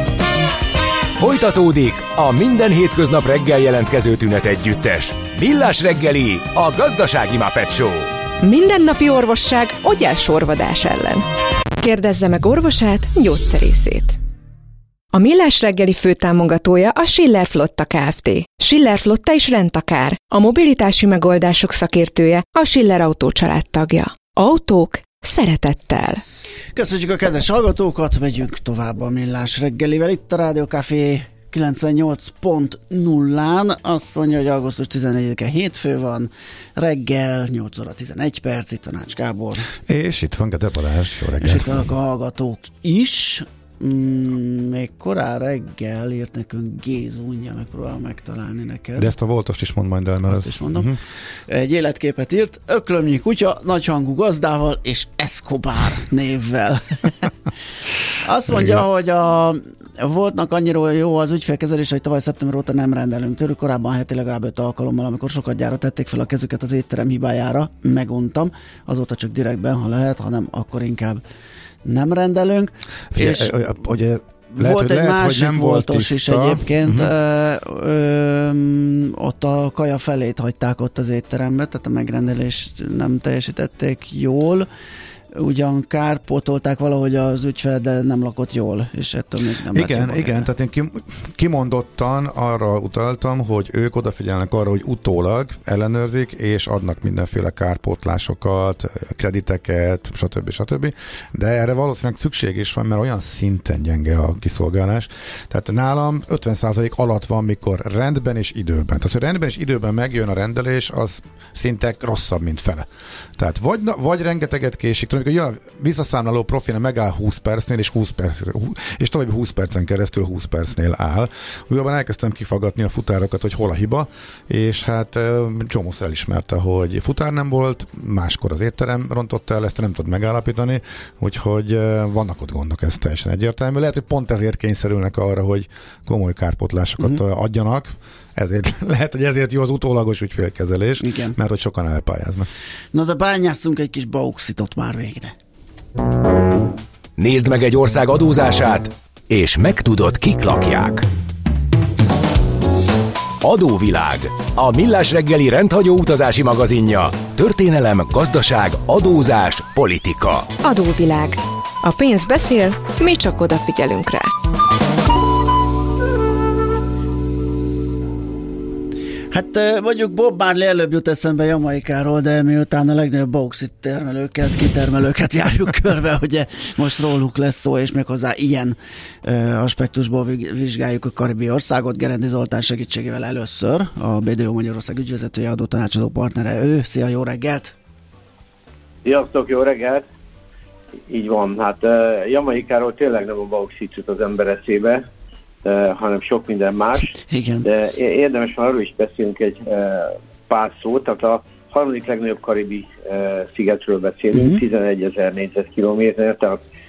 Folytatódik a minden hétköznap reggel jelentkező tünet együttes. Villás reggeli, a gazdasági Muppet Show. Mindennapi orvosság sorvadás ellen. Kérdezze meg orvosát, gyógyszerészét. A Millás reggeli főtámogatója a Schiller Flotta Kft. Schiller Flotta is rendtakár. A mobilitási megoldások szakértője a Schiller Autó tagja. Autók szeretettel. Köszönjük a kedves hallgatókat, megyünk tovább a Millás reggelivel. Itt a Rádió Café 98.0-án azt mondja, hogy augusztus 14-e hétfő van, reggel 8 óra 11 perc, itt van Ács Gábor. És itt van Gede Balázs, jó reggelt. És itt vannak a hallgatók is. Mm, még korán reggel írt nekünk Gézunja, megpróbálom megtalálni neked. De ezt a voltost is mond majd el, mert Azt ez... is mondom. Uh-huh. Egy életképet írt, öklömnyi kutya, nagyhangú gazdával és Escobar névvel. Azt mondja, Igen. hogy a voltnak annyira jó az ügyfélkezelés, hogy tavaly szeptember óta nem rendelünk tőlük. Korábban heti legalább öt alkalommal, amikor sokat gyára tették fel a kezüket az étterem hibájára, meguntam. Azóta csak direktben, ha lehet, hanem akkor inkább nem rendelünk. Figyelj, és ugye lehet, volt egy lehet, másik nem voltos volt is egyébként, uh-huh. ö, ö, ott a kaja felét hagyták ott az étterembe, tehát a megrendelést nem teljesítették jól ugyan kárpótolták valahogy az ügyfel, de nem lakott jól, és ettől még nem Igen, igen, tehát én kimondottan arra utaltam, hogy ők odafigyelnek arra, hogy utólag ellenőrzik, és adnak mindenféle kárpótlásokat, krediteket, stb. stb. De erre valószínűleg szükség is van, mert olyan szinten gyenge a kiszolgálás. Tehát nálam 50% alatt van, mikor rendben és időben. Tehát, hogy rendben és időben megjön a rendelés, az szinte rosszabb, mint fele. Tehát vagy, vagy rengeteget késik, amikor jön a visszaszámláló profil megáll 20 percnél, és 20 perc, és további 20 percen keresztül 20 percnél áll. Újabban elkezdtem kifagatni a futárokat, hogy hol a hiba, és hát Csomósz elismerte, hogy futár nem volt, máskor az étterem rontotta el, ezt nem tud megállapítani, úgyhogy vannak ott gondok, ez teljesen egyértelmű. Lehet, hogy pont ezért kényszerülnek arra, hogy komoly kárpotlásokat uh-huh. adjanak, ezért, lehet, hogy ezért jó az utólagos ügyfélkezelés, Igen. mert hogy sokan elpályáznak. Na de bányásszunk egy kis bauxitot már végre. Nézd meg egy ország adózását, és megtudod, kik lakják. Adóvilág. A millás reggeli rendhagyó utazási magazinja. Történelem, gazdaság, adózás, politika. Adóvilág. A pénz beszél, mi csak odafigyelünk rá. Hát mondjuk Bob Marley előbb jut eszembe Jamaikáról, de miután a legnagyobb bauxit termelőket, kitermelőket járjuk körbe, ugye most róluk lesz szó, és méghozzá ilyen aspektusból vizsgáljuk a karibi országot. Gerendi Zoltán segítségével először, a BDO Magyarország ügyvezetője, adó tanácsadó partnere ő. Szia, jó reggelt! Sziasztok, jó reggelt! Így van, hát uh, Jamaikáról tényleg nem a bauxit jut az ember eszébe, hanem sok minden más. Igen. De érdemes már arról is beszélünk egy pár szót, tehát a harmadik legnagyobb karibi szigetről beszélünk, uh-huh. 11 ezer négyzetkilométer, tehát